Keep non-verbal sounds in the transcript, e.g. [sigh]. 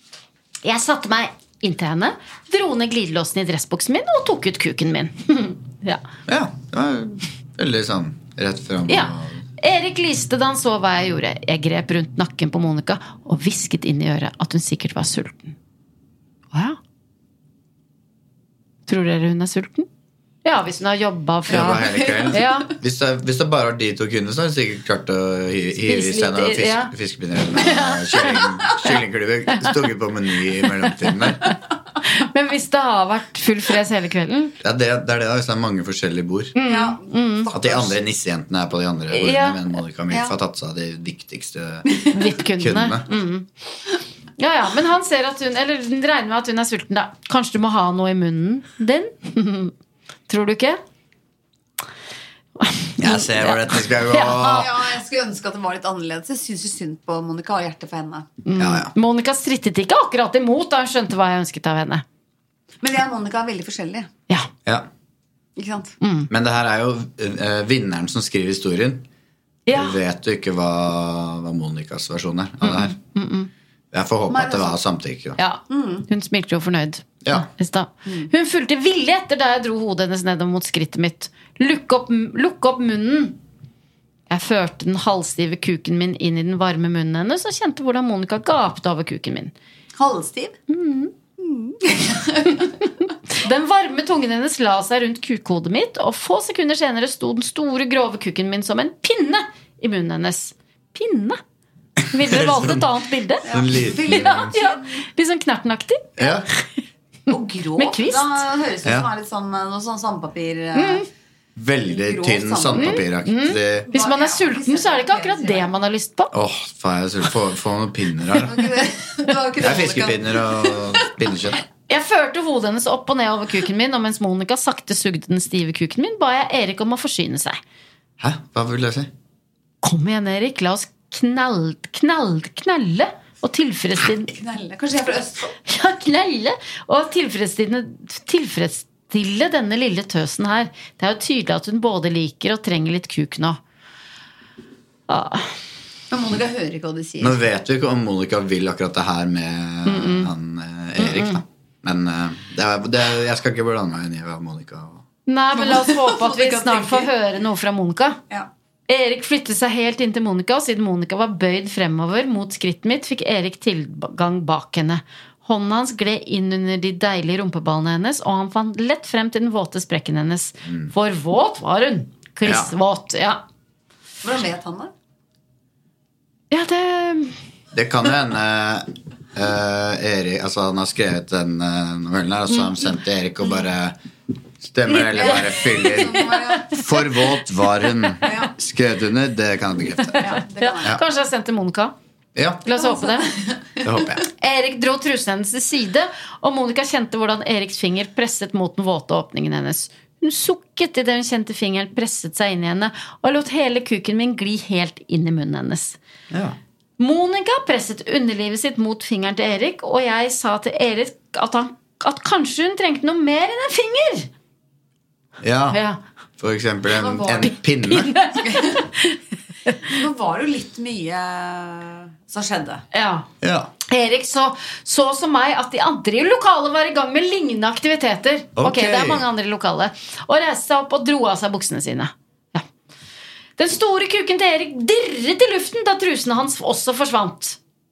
Jeg satte meg inntil henne, dro ned glidelåsen i dressbuksen min og tok ut kuken min. [laughs] ja. Ja, det var veldig sånn rett fram. ja. og- Erik lyste da han så hva jeg gjorde. Jeg grep rundt nakken på Monica og hvisket inn i øret at hun sikkert var sulten. Å ja. Tror dere hun er sulten? Ja, hvis hun har jobba fra Jobba hele kvelden. [laughs] ja. Hvis, det, hvis det bare var de to kundene, så har hun sikkert klart å hy- hyre Spise seg noen litt, fisk, ja. fiskepinner eller kylling- kyllingklubber. Stukket på meny i mellomtiden der. Men hvis det har vært full fres hele kvelden Ja, det, det er det da, hvis det er mange forskjellige bord. Ja. At de andre nissejentene er på de andre bordene, Ja. men Monica Milf har tatt seg av de viktigste VIP-kundene. kundene. Ja, ja, men han ser at hun Eller hun regner med at hun er sulten, da. Kanskje du må ha noe i munnen din? [laughs] Tror du ikke? Jeg ser hvor dette skal gå. Ja, Ja, jeg skulle ønske at det var litt annerledes. Jeg syns jo synd på Monica og hjertet for henne. ja. Monica strittet ikke akkurat imot da hun skjønte hva jeg ønsket av henne. Men jeg og Monica er veldig forskjellige. Ja, ja. Ikke sant? Men det her er jo eh, vinneren som skriver historien. ja. Du vet jo ikke hva, hva Monicas versjon er av det her. Jeg får håpe Nei, at det var samtykke. da. altså. ja. Hun smilte jo fornøyd. Ja. i stad. Hun fulgte villig etter da jeg dro hodet hennes nedover mot skrittet mitt. Lukk opp, lukk opp munnen! Jeg førte den halvstive kuken min inn i den varme munnen hennes og kjente hvordan Monica gapte over kuken min. Halvstiv. Den varme tungen hennes la seg rundt kukhodet mitt, og få sekunder senere sto den store, grove kukken min som en pinne i munnen hennes. Pinne? Ville dere valgt et annet bilde? En liten- Ja, ja. Litt sånn knertenaktig. Ja. Og grå. Med kvist. Da høres det ut som Ja. er litt sånn, eh, noe sånn sandpapir eh, Veldig Grå tynn sand. Mm. sandpapiraktig. Hvis man er sulten, så er det ikke akkurat det man har lyst på. Åh, faen, jeg skulle få, få noen pinner her. [laughs] da. Det var ikke Det er det Monica- fiskepinner og pinnekjøtt. Jeg førte hodet hennes opp og ned over kuken min, og mens Monica sakte sugde den stive kuken min, ba jeg Erik om å forsyne seg. Hæ? Hva vil jeg si? Kom igjen, Erik, la oss knall, knall, knalle og tilfredsstille Knelle. Kanskje jeg er fra Østfold? Ja, knelle Og tilfredsstille, tilfredsstille denne lille tøsen her. Det er jo tydelig at hun både liker og trenger litt kuk nå. Ah, Men Monica hører ikke hva de sier. Nå vet vi ikke om Monica vil akkurat det her med han eh, Erik, da. Men eh, det er, det er, jeg skal ikke blande meg inn i hva Monica [laughs] Nei, men la oss håpe at vi Monica snart får høre noe fra Monica. Ja. Erik flyttet seg helt inntil Monica, og siden Monica var bøyd fremover mot skrittet mitt, fikk Erik tilgang bak henne. Hånda hans gled inn under de deilige rumpeballene hennes, og han fant lett frem til den våte sprekken hennes. For våt var hun! Klissvåt. Ja. Hvordan vet han det? [laughs] Ja, det Det kan jo hende eh, Erik, altså Han har skrevet den eh, novellen her, og så har han sendt til Erik og bare Stemmer eller bare [laughs] fyller. For våt var hun. Skrevet under, det kan jeg bekrefte. ja. Kanskje jeg sendte Monica. Ja, La oss håpe det. det håper jeg. Erik dro trusen hennes til side, og Monica kjente hvordan Eriks finger presset mot den våte åpningen hennes. Hun sukket idet hun kjente fingeren presset seg inn i henne, og lot hele kuken min gli helt inn i munnen hennes. Monica presset underlivet sitt mot fingeren til Erik, og jeg sa til Erik at, han, at kanskje hun trengte noe mer enn en finger. Ja, Ja. for eksempel en, en pinne. Nå var det jo litt mye eh, som skjedde. ja. Ja. Erik så, så som meg at de andre i lokalet var i gang med lignende aktiviteter. Ok, Ok. det er mange andre i lokalet Og reiste seg opp og dro av seg buksene sine. Ja. Den store kuken til Erik dirret i luften da trusene hans også forsvant.